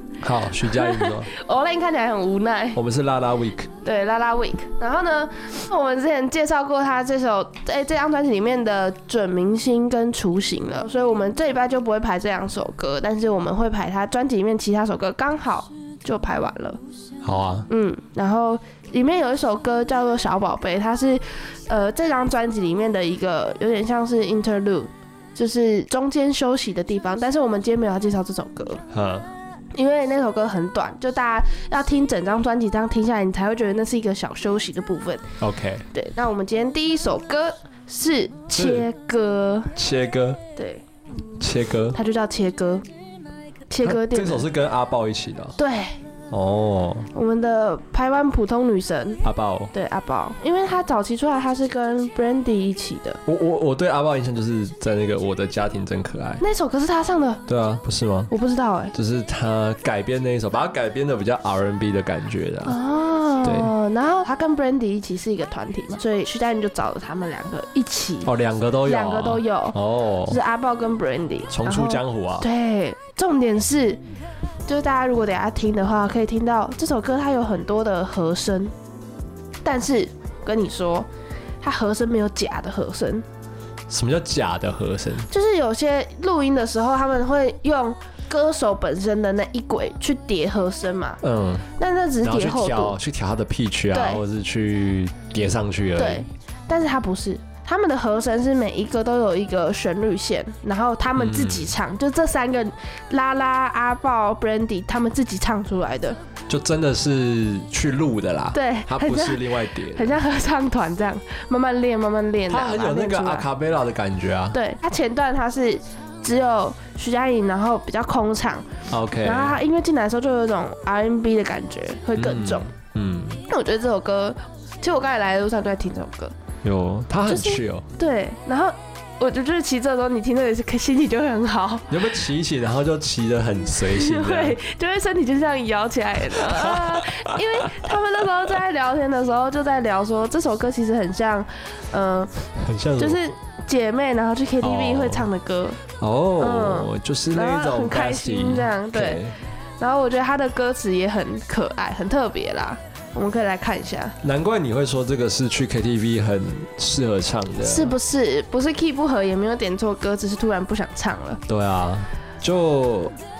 好，徐佳莹哦， ，Olin 看起来很无奈，我们是拉拉 week，对，拉拉 Week。然后呢，我们之前介绍过他这首哎、这张专辑里面的准明星跟雏形了，所以我们这礼拜就不会排这两首歌，但是我们会排他专辑里面其他首歌，刚好就排完了。好啊，嗯，然后里面有一首歌叫做《小宝贝》，它是呃这张专辑里面的一个有点像是 interlude，就是中间休息的地方。但是我们今天没有要介绍这首歌，嗯，因为那首歌很短，就大家要听整张专辑这样听下来，你才会觉得那是一个小休息的部分。 OK，对，那我们今天第一首歌是切歌，切歌，对，切歌，它就叫切歌，切歌店这。首是跟阿豹一起的哦对，哦，我们的台湾普通女神，阿豹，对阿宝，因为她早期出来，她是跟 Brandy 一起的。我我我对阿豹印象就是在那个我的家庭真可爱，那首歌是他唱的，对啊，不是吗？我不知道哎、就是他改编那一首，把它改编的比较 R&B 的感觉的嗯啊、哦，然后他跟 Brandy 一起是一个团体嘛，所以徐佳莹就找了他们两个一起，哦，两个都有、两、个都有，有，就是哦，阿豹跟 Brandy 重出。江湖啊然后，对，重点是，就是大家如果等一下听的话，可以听到这首歌它有很多的和声，但是跟你说，它和声没有假的和声，什么叫假的和声？就是有些录音的时候他们会用歌手本身的那一轨去叠和声嘛，嗯，但那只是然后叠去厚度调。去调他的 pitch 啊，对或者是去叠上去而已。对，但是它不是，他们的和声是每一个都有一个旋律线，然后他们自己嗯唱，就这三个拉拉、阿豹、Brandy 他们自己唱出来的，就真的是去录的啦，对它很不像是另外叠的，很像合唱团这样，慢慢练，慢慢练的，它很有那个把它阿练出来卡贝拉的感觉啊。对，它前段它是只有徐佳莹，然后比较空唱， OK，然后它音乐进来的时候就有一种 R&B 的感觉，会更重。嗯，嗯，那我觉得这首歌，其实我刚才来的路上就在听这首歌，有，它很就是 chill。对，然后我就就是骑车的时候你听这个是心情就会很好。你有没有骑一骑，然后就骑得很随性就这 样？会就会身体就这样摇起 来的、啊，因为他们那时候在聊天的时候就在聊说这首歌其实很像，嗯、很像什就么是姐妹然后去 KTV 哦会唱的歌，哦，就是那嗯然后种很开心 classy 这样对 OK，然后我觉得他的歌词也很可爱，很特别啦，我们可以来看一下，难怪你会说这个是去 KTV 很适合唱的，是不是不是 key 不合也没有点错歌，只是突然不想唱了，对啊，就